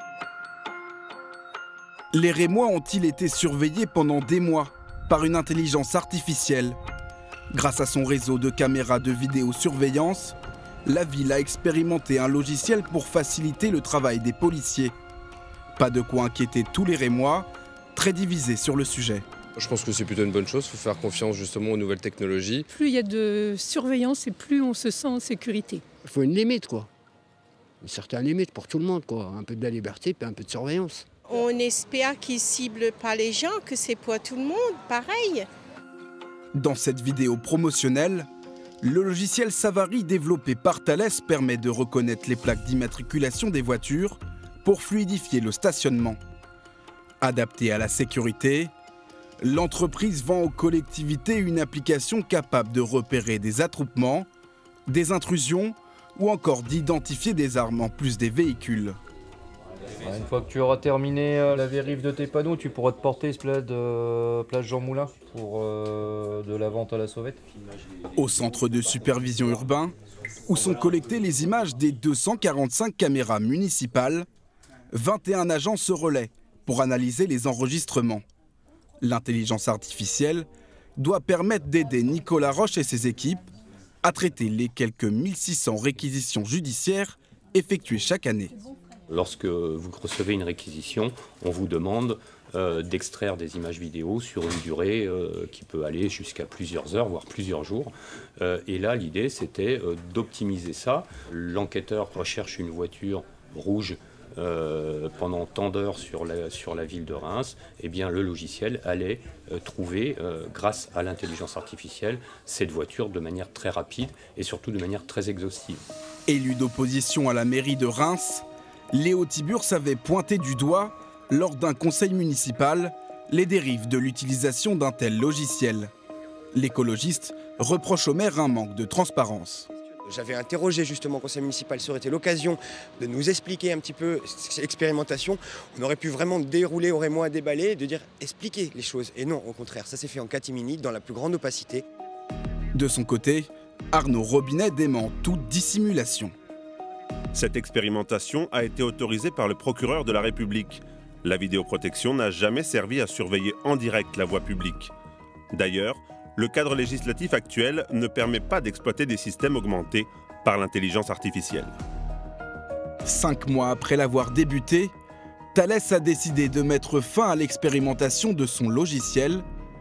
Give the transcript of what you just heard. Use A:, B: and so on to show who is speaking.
A: Les Rémois ont-ils été surveillés pendant des mois? Par une intelligence artificielle. Grâce à son réseau de caméras de vidéosurveillance, la ville a expérimenté un logiciel pour faciliter le travail des policiers. Pas de quoi inquiéter tous les Rémois, très divisés sur le sujet.
B: Je pense que c'est plutôt une bonne chose, il faut faire confiance justement aux nouvelles technologies.
C: Plus il y a de surveillance et plus on se sent en sécurité.
D: Il faut une limite quoi. Une certaine limite pour tout le monde quoi. Un peu de la liberté puis un peu de surveillance.
E: On espère qu'ils ciblent pas les gens, que c'est pour tout le monde, pareil.
A: Dans cette vidéo promotionnelle, le logiciel Savary développé par Thales permet de reconnaître les plaques d'immatriculation des voitures pour fluidifier le stationnement. Adapté à la sécurité, l'entreprise vend aux collectivités une application capable de repérer des attroupements, des intrusions ou encore d'identifier des armes en plus des véhicules.
F: Une fois que tu auras terminé euh, la vérif de tes panneaux, tu pourras te porter ce de euh, place Jean Moulin pour euh, de la vente à la sauvette.
A: Au centre de supervision urbain, où sont collectées les images des 245 caméras municipales, 21 agents se relaient pour analyser les enregistrements. L'intelligence artificielle doit permettre d'aider Nicolas Roche et ses équipes à traiter les quelques 1600 réquisitions judiciaires effectuées chaque année.
G: Lorsque vous recevez une réquisition, on vous demande euh, d'extraire des images vidéo sur une durée euh, qui peut aller jusqu'à plusieurs heures, voire plusieurs jours. Euh, et là, l'idée, c'était d'optimiser ça. L'enquêteur recherche une voiture rouge pendant tant d'heures sur la, sur la ville de Reims, eh bien, le logiciel allait trouver, grâce à l'intelligence artificielle, cette voiture de manière très rapide et surtout de manière très exhaustive.
A: Élu d'opposition à la mairie de Reims, Léo Tiburce avait pointé du doigt, lors d'un conseil municipal, les dérives de l'utilisation d'un tel logiciel. L'écologiste reproche au maire un manque de transparence.
H: J'avais interrogé justement le conseil municipal, ça aurait été l'occasion de nous expliquer un petit peu cette expérimentation. On aurait pu vraiment dérouler au Rémois à déballer, de dire expliquer les choses. Et non, au contraire, ça s'est fait en catimini, dans la plus grande opacité.
A: De son côté, Arnaud Robinet dément toute dissimulation.
I: Cette expérimentation a été autorisée par le procureur de la République. La vidéoprotection n'a jamais servi à surveiller en direct la voie publique. D'ailleurs, le cadre législatif actuel ne permet pas d'exploiter des systèmes augmentés par l'intelligence artificielle.
A: Cinq mois après l'avoir débuté, Thales a décidé de mettre fin à l'expérimentation de son logiciel.